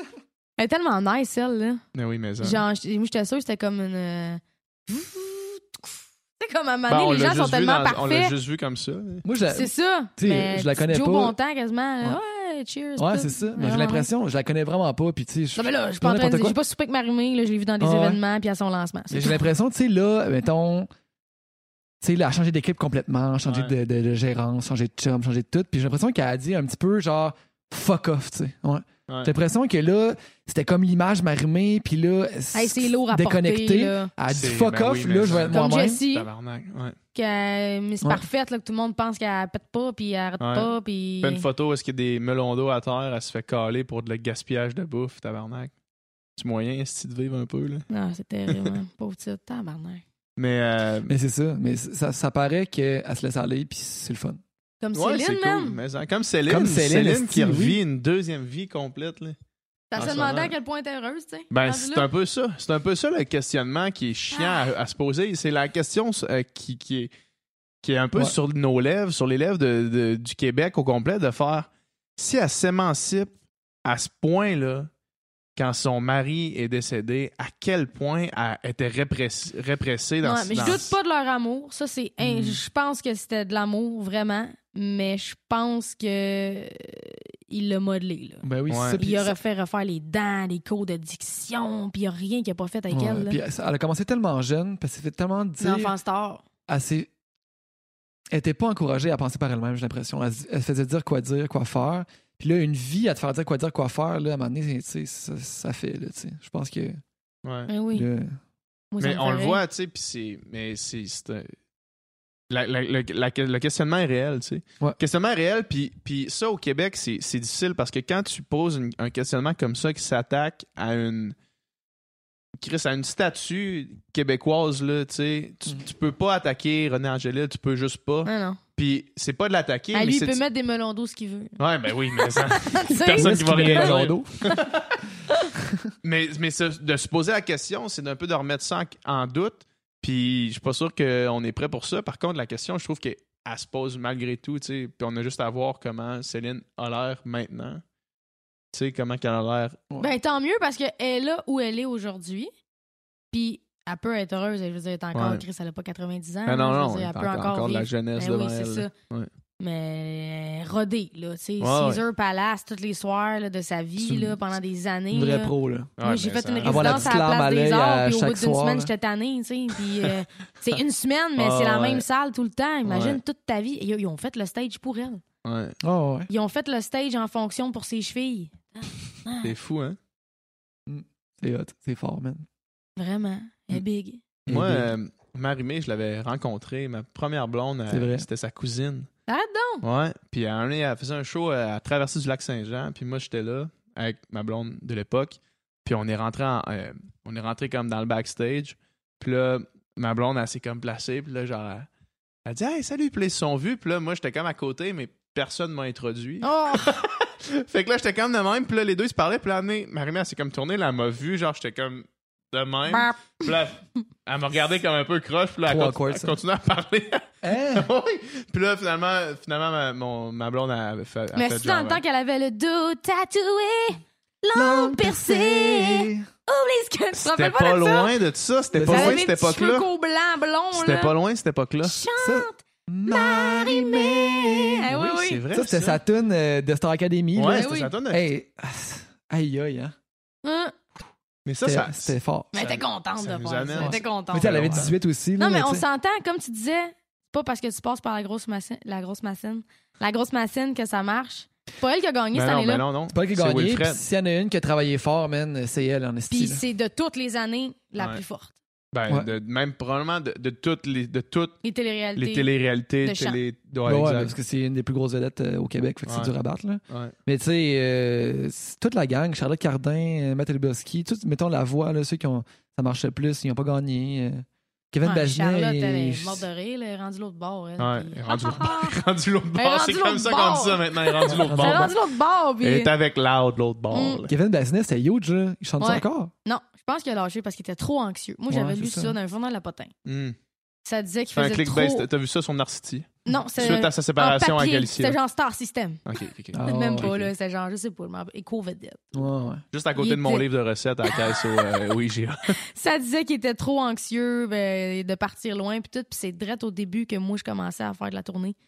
Elle est tellement nice, elle, là. Ben oui, mais ça. Genre, j'étais- moi, j'étais sûre que c'était comme une. euh, C'est comme à un moment Ben, donné, on les l'a gens sont juste vu tellement dans- on l'a parfaits. juste vu comme ça. Moi, j'ai- C'est ça. Euh, Tu sais, Mais je la connais Joe pas. Bontemps, quasiment. là. Ouais, cheers. Ouais, pis c'est tout. ça. Ah Ouais, Mais j'ai ouais, l'impression, je la connais vraiment pas. Puis, tu sais, ouais. je- Non, mais là, je suis je pas en dis train n'importe de dire. quoi. J'ai pas soupé avec Marimé, là, je l'ai vu dans des Ah ouais. événements, puis à son lancement. Mais C'est j'ai l'impression, tu sais, là, mettons, tu tu sais, elle a changé d'équipe complètement, changé Ouais. de, de- de gérance, changé de chum, changé de tout. Puis j'ai l'impression qu'elle a dit un petit peu genre fuck off, tu sais. Ouais. Ouais. J'ai l'impression que là, c'était comme l'image marimée, puis là, Hey, c'est lourd à porter, déconnecté. là. Elle a dit C'est- fuck ben off, oui, mais là, je vais ça- être Comme moi-même. Jessie, Tabarnak, ouais. que, euh, mais c'est Ouais. parfaite, là, que tout le monde pense qu'elle pète pas, puis elle arrête Ouais. pas, puis... Pas une photo, est-ce qu'il y a des melons d'eau à terre, elle se fait caler pour de le gaspillage de bouffe, tabarnak. C'est moyen, est-ce de vivre un peu, là? Non, c'était vraiment hein, pauvre titre, tabarnak. Mais, euh, Mais c'est ça, mais c- ça, ça paraît qu'elle se laisse aller, puis c'est le fun. Comme ouais, Céline, c'est cool, même. mais ça- comme Céline, Comme Céline, Céline, esti, qui oui. revit une deuxième vie complète, là. T'as En se ce demandé à moment. quel point t'es heureuse, tu sais. Ben, rendu c'est Ah, là. Ah. un peu ça. C'est un peu ça le questionnement qui est chiant à, à se poser. C'est la question euh, qui, qui, est, qui est un peu Ouais. sur nos lèvres, sur les lèvres de- de- du Québec au complet, de faire si elle s'émancipe à ce point-là, quand son mari est décédé, à quel point elle était répress- répressée dans Ouais, ce- mais je dans doute ce- pas de leur amour. Ça, c'est. hein, Mm. Je pense que c'était de l'amour, vraiment. Mais je pense que. euh, Il l'a modelé, là. Ben oui, Ouais. c'est ça. Puis puis il ça- aurait fait refaire les dents, les cours de diction, puis il n'y a rien qu'il n'a pas fait avec Ouais, elle. là. puis elle, elle a commencé tellement jeune, parce qu'elle s'est fait tellement Une dire. enfant star. Elle s'est- elle était pas encouragée à penser par elle-même, j'ai l'impression. Elle, se- elle se faisait dire quoi dire, quoi faire. Puis là, une vie à te faire dire quoi dire, quoi faire, là, à un moment donné, tu sais, ça, ça fait, là, tu sais. Je pense que. Ouais. Ben oui. là, Moi, ça Mais me on le ferait. voit, tu sais, puis c'est. Mais c'est. c'est un- la- la- le, la- le questionnement est réel, tu sais. Ouais. Le questionnement est réel, puis puis ça, au Québec, c'est c'est difficile parce que quand tu poses une- un questionnement comme ça qui s'attaque à une. Chris, à une statue québécoise, là, tu sais, tu, Mm. tu peux pas attaquer René Angélil, tu peux juste pas. Non, non. Puis c'est pas de l'attaquer, Ah, mais lui, il c'est. peut mettre des melons d'eau ce qu'il veut. Ouais, ben oui, mais ça. Tu sais? Personne qui va Est-ce qu'il rien met dire. dans l'eau? Mais, mais se- de se poser la question, c'est d'un peu de remettre ça en, en doute. Puis je suis pas sûr qu'on est prêt pour ça. Par contre, la question, je trouve qu'elle se pose malgré tout. tu sais. Puis on a juste à voir comment Céline a l'air maintenant. Tu sais, comment qu'elle a l'air. Ben tant mieux parce qu'elle est là où elle est aujourd'hui. Puis elle peut être heureuse. Je veux dire, elle est encore Ouais. Chris, elle n'a pas 90 ans. Ah là, non, je veux non, dire, elle elle est peut encore, encore de la vivre. jeunesse Ben oui, devant c'est elle. ça. Ouais. Mais euh, rodée, là. tu sais, Ouais, Caesar Palace tous les soirs là, de sa C'est vie une- là, pendant des années. Une vraie là. pro, là. Ouais, Moi, j'ai Ah, mais fait une ça- Avoir la résidence à petite la larme à place des l'œil arts, à puis au bout chaque d'une soir, semaine, là. j'étais tannée, tu sais. Puis euh, c'est une semaine, mais Ah, c'est la ouais. même salle tout le temps. Imagine Ouais. toute ta vie. Ils, ils ont fait le stage pour elle. Ouais, Oh, ouais. Ils ont fait le stage en fonction pour ses chevilles. c'est fou, hein? C'est hot. C'est fort, man. Vraiment. Elle est Mm. big. Moi, Et- euh, Marie-Mé, je l'avais rencontrée. Ma première blonde, C'est elle- vrai. c'était sa cousine. Arrête donc! Ouais. Puis elle, elle faisait un show euh, à traverser du lac Saint-Jean. Puis moi, j'étais là avec ma blonde de l'époque. Puis on est rentré en- euh, on est rentré comme dans le backstage. Puis là, ma blonde, elle s'est comme placée. Puis là, genre, elle, elle dit Hey, salut. Puis là, ils se sont vus. Puis là, moi, j'étais comme à côté, mais personne m'a introduit. Ah. Oh! Fait que là, j'étais comme de même. Puis là, les deux, ils se parlaient. Puis là, marie Marimé, elle s'est comme tournée. Là, elle m'a vu. Genre, j'étais comme de même. Barp. Puis là, elle m'a regardé comme un peu croche. Puis là, elle, Bah. Trop continue- awkward, elle ça. continuait à parler. Hein? oui. Puis là, finalement, finalement ma, mon- ma blonde a fait. a Mais fait si dans le genre, temps qu'elle avait le dos tatoué, long percé, oublie ce que tu te C'était rappelles pas, pas, de ça? loin de ça. C'était Mais pas ça loin avait de cette Vous avez des petits cheveux époque-là. courts blancs, blonds, là. C'était pas loin de cette époque-là. Chante! Ça, Marimé. Eh oui, oui. c'est vrai. Ça, c'était sa tune euh, de Star Academy. Ouais, là. c'était oui. sa toune. Hey, ah, aïe, aïe, hein. Hein? Mais ça, ça. C'était c'était fort. Mais Ça- t'es contente ça de nous faire amène- ça. T'es contente. Mais tu sais, elle avait Ouais. 18 aussi. là, Non, mais tu on sais. s'entend, comme tu disais, c'est pas parce que tu passes par la grosse machine, la grosse machine, la grosse machine que ça marche. C'est pas elle qui a gagné Mais cette Ben non, mais année-là. non, non. C'est pas elle qui a C'est gagné. Wilfred. puis S'il y en a une qui a travaillé fort, man, c'est elle en Puis estime. c'est de toutes les années la Ouais. plus forte. Ben, Ouais. de- même probablement de, de toutes les, de toutes Les téléréalités. les téléréalités. de chant. Télé... Ouais, Ouais, ouais, exact. parce que c'est une des plus grosses vedettes euh, au Québec, fait que Ouais. c'est dur à battre. Là. Ouais. Mais tu sais, euh, c'est toute la gang, Charlotte Cardin, euh, Matt Elbowski, tous, mettons la voix, là, ceux qui ont ça marchait plus, ils n'ont pas gagné. euh, Kevin Ouais, Bagenet. Charlotte, il- elle est morte de rire, elle est rendue l'autre bord. Elle, Ben, Ouais, puis- elle est rendue l'autre Ah, ah, ah. Rendu l'autre Mais bord. C'est rendu comme l'autre ça qu'on bord. dit ça maintenant. Elle est rendue l'autre Elle est bord. rendue l'autre bord. puis- Elle est avec Loud, l'autre bord. Mm. là. Kevin Bagenet, c'était huge, là. Il chante ça Ouais. encore. Non, je pense qu'il a lâché parce qu'il était trop anxieux. Moi, Ouais, j'avais c'est lu ça. ça. dans un journal lapotin. Mm. Ça disait qu'il C'est un faisait clickbait. trop... t'as- T'as vu ça sur Narcity? Non, c'est Suite à sa en séparation avec papier. Alicia. C'était genre Star System. Ok, ok, ok. Ah, Même ouais, pas, ok. là. C'était genre, je sais pas, je m'en rappelle, éco-vedette. Ouais, ouais. Juste à Il côté de mon était- livre de recettes à la caisse au, euh, au IGA. Ça disait qu'il était trop anxieux ben, de partir loin, puis tout. Puis c'est direct au début que moi, je commençais à faire de la tournée.